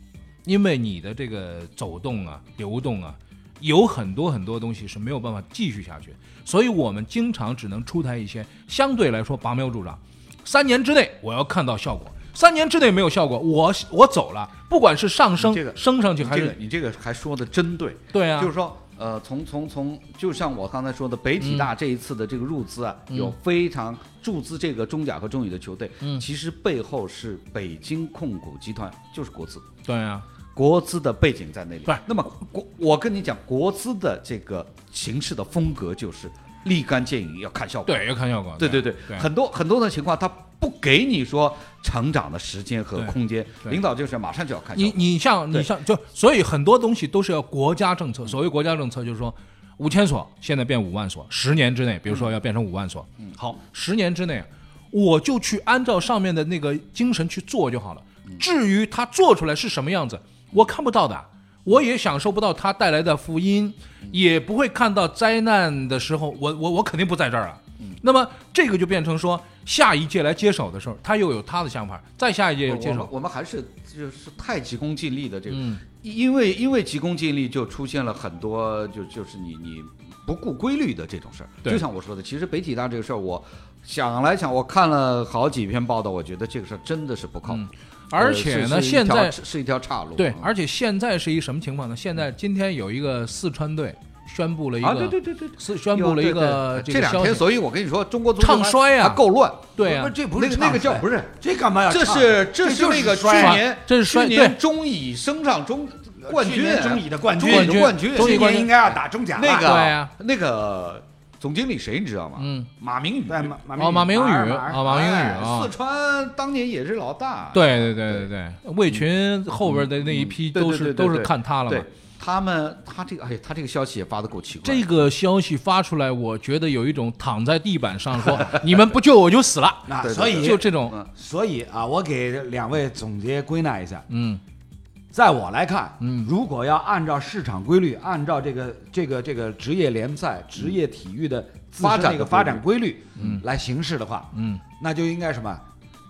因为你的这个走动啊、流动啊，有很多很多东西是没有办法继续下去，所以我们经常只能出台一些相对来说拔苗助长。三年之内我要看到效果，三年之内没有效果，我我走了，不管是上升、你嗯这个升上去你还这是、个你这个还说的真对，对啊，就是说，呃，从从从，就像我刚才说的，北体大这一次的这个入资啊，有非常注资这个中甲和中乙的球队，嗯其实背后是北京控股集团，就是国资。对啊，国资的背景在那里。不是那么国我跟你讲，国资的这个行事的风格就是立竿见影，要看效果。对要看效果，对对对很多很多的情况，他不给你说成长的时间和对空间，对领导就是马上就要看效你果。你像对你像就所以很多东西都是要国家政策。所谓国家政策，就是说五千所现在变五万所，十年之内，比如嗯说要变成五万所，好，十年之内啊我就去按照上面的那个精神去做就好了。嗯至于它做出来是什么样子，我看不到的。我也享受不到它带来的福音，嗯也不会看到灾难的时候，我我我肯定不在这儿啊。嗯那么这个就变成说，下一届来接手的时候，他又有他的想法，再下一届我又我接们手，我们还是就是太急功近利的这个，嗯因为因为急功近利就出现了很多就就是你你不顾规律的这种事儿。对就像我说的，其实北体大这个事儿，我想来想，我看了好几篇报道，我觉得这个事儿真的是不靠谱。嗯而且呢，呃是是一现条在是一条岔路。对嗯，而且现在是一什么情况呢？现在今天有一个四川队宣布了一个，啊，对对对对，是宣布了一个有对对个两消天，息，所以我跟你说，中国足球唱衰啊还够乱。对啊不是，这不是那个那个叫唱衰不是，这干嘛要唱？这是这是那个去衰年这是衰去对年中乙升上中冠呃去军啊年中乙的冠中军乙的冠冠军中。今乙冠军年应该要打中甲了那个对啊那个总经理谁你知道吗？嗯，马明宇。对马马哦马明宇马尔马啊尔马明宇哎啊四川当年也是老大。对对对对对，魏群后边的那一批嗯对都对是对对都是对看他了嘛对。，他们他这个哎，他这个消息也发的够奇怪。这个消息发出来，我觉得有一种躺在地板上说你们不救我就死了，那对对所以就这种，嗯所以啊，我给两位总结归纳一下，嗯在我来看，嗯如果要按照市场规律，按照这个这个这个职业联嗯赛、职业体育的自身发展的规这个律发展规律，嗯，来行事的话，嗯那就应该什么，